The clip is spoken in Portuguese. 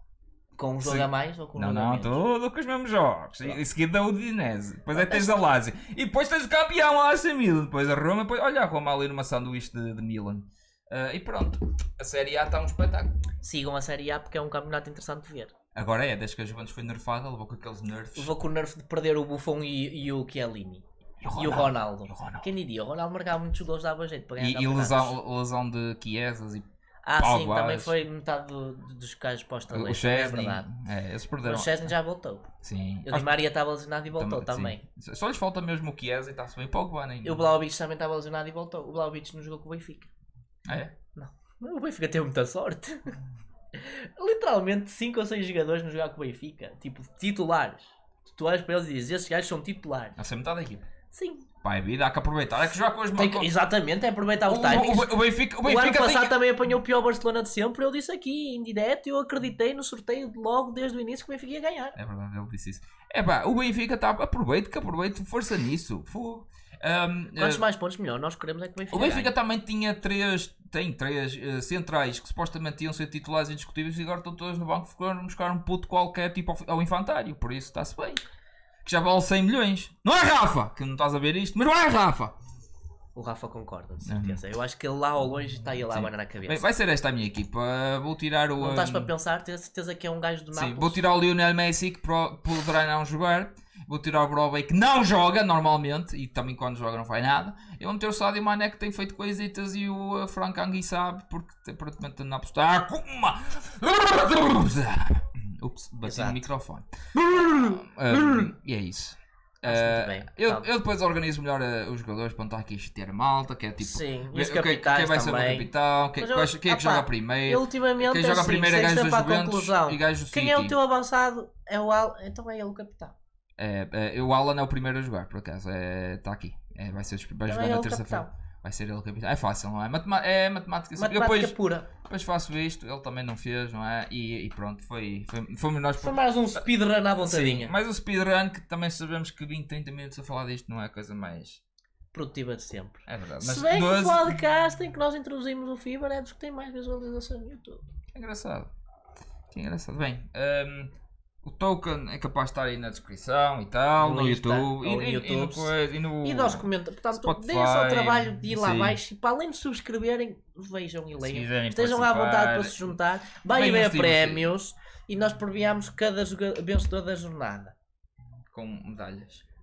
Com um jogo Sim. a mais ou com um Não, jogo a não, menos? tudo com os mesmos jogos. E, em seguida o Udinese. Depois é que tens a Lazio. E depois tens o campeão, a AC Milan. Depois a Roma. Depois, olha, a Roma ali numa sanduíche de, de Milan. Ah, e pronto. A Série A está um espetáculo. Sigam a Série A porque é um campeonato interessante de ver. Agora é, desde que a Juventus foi nerfada, levou com aqueles nerfs. Levou com o nerf de perder o Buffon e, e o Chiellini. E o E o Ronaldo. é Ronaldo. Quem diria? O Ronaldo marcava muitos gols, dava jeito para ganhar E, e campeonatos. lesão, lesão de Chiesas e Ah, Pau sim, Vaz. também foi metade do- do- dos casos postos o Chesney. É, eles perderam. O Chesney já voltou. Sim. O Di Maria estava lesionado e voltou Tam- também. sim. Só lhes falta mesmo o Chiesa e está-se bem. E o Pogba nem. E o Blaovic também estava lesionado e voltou. O Blaovic não jogou com o Benfica. É? O Benfica teve muita sorte. Literalmente 5 ou 6 jogadores não jogaram com o Benfica. Tipo, titulares. Tu olhas para eles e dizes, esses gajos são titulares. Não sei metade da equipe. Sim. Pá, é vida, há que aproveitar. É que jogar com as mãos. Tem que- exatamente, é aproveitar os timings. O, o, o Benfica, o O ano Benfica tem passado que- também apanhou o pior Barcelona de sempre. Eu disse aqui, em direto, eu acreditei no sorteio de logo desde o início que o Benfica ia ganhar. É verdade, ele disse isso. É pá, o Benfica está. Aproveite que aproveite, força nisso. Fogo. É Ahm, Quantos eh, mais pontos melhor, nós queremos é que o Benfica. o Benfica ganhe. também tinha três, tem três eh, centrais que supostamente iam ser titulares indiscutíveis e agora estão todos no banco porque foram buscar um puto qualquer tipo ao, ao infantário. Por isso está-se bem. Que já vale 100 milhões. Não é Rafa, que não estás a ver isto, mas não é Rafa. O Rafa concorda, de certeza. Eu acho que ele lá ao longe está aí lá a banana na cabeça. Uhum. Bem, vai ser esta a minha equipa. Ah, vou tirar o. Não estás ah, para pensar, tenho a certeza que é um gajo do Sim, Nápoles. vou tirar o Lionel Messi que pro- poderá não jogar. Vou tirar o Broadway que não joga normalmente e também quando joga não faz nada. Eu vou meter o Sadio Mané que tem feito coisitas e o eh, Frank Angui sabe porque te- aparentemente anda a apostar com uma. Ups, bati Exato. no microfone. Ahm, e é isso. Faz muito Ah, bem. eu, Tá. eu depois organizo melhor eh, os jogadores para não estar aqui a chatear a malta, que é tipo. Sim, o e os que- o que- capitais quem vai ser o também. capitão? Quem, Mas eu- quais- quem é que opá, joga primeiro? Eu ultimamente Quem é joga assim, primeiro é sei gajo sempre da à Juventus conclusão. e gajo do Quem é o City. teu avançado? É o Al... Então é ele o capitão. É, é, o Alan é o primeiro a jogar, por acaso. Está aqui. É, vai ser, vai Então jogar é ele na o terça-feira. capitão. Vai ser ele o capitão. É fácil, não é? Matema- é matemática. simples. Matemática Eu depois, pura. depois faço isto, ele também não fez, não é? E, e pronto, foi, foi, fomos nós Foi por. mais um speedrun à vontadinha. Mas o speedrun, que também sabemos que 20, 30 minutos a falar disto não é a coisa mais. Produtiva de sempre. É verdade. Mas Se bem que o 12 podcast em que nós introduzimos o Fiber é dos que tem mais visualizações no YouTube. Que é engraçado. Que engraçado. Bem, hum, o token é capaz de estar aí na descrição e tal, No no, Insta, YouTube. ou no E, e- e no YouTube. coisa, e no. E nós comentamos. Portanto, Hum. Spotify, deem-se ao trabalho de ir lá sim. abaixo e para além de subscreverem, vejam e leiam. quiserem Estejam à vontade participar. para se juntar. Vai Venham haver se divertir. prémios e nós premiamos cada joga- vencedor da jornada. Com medalhas.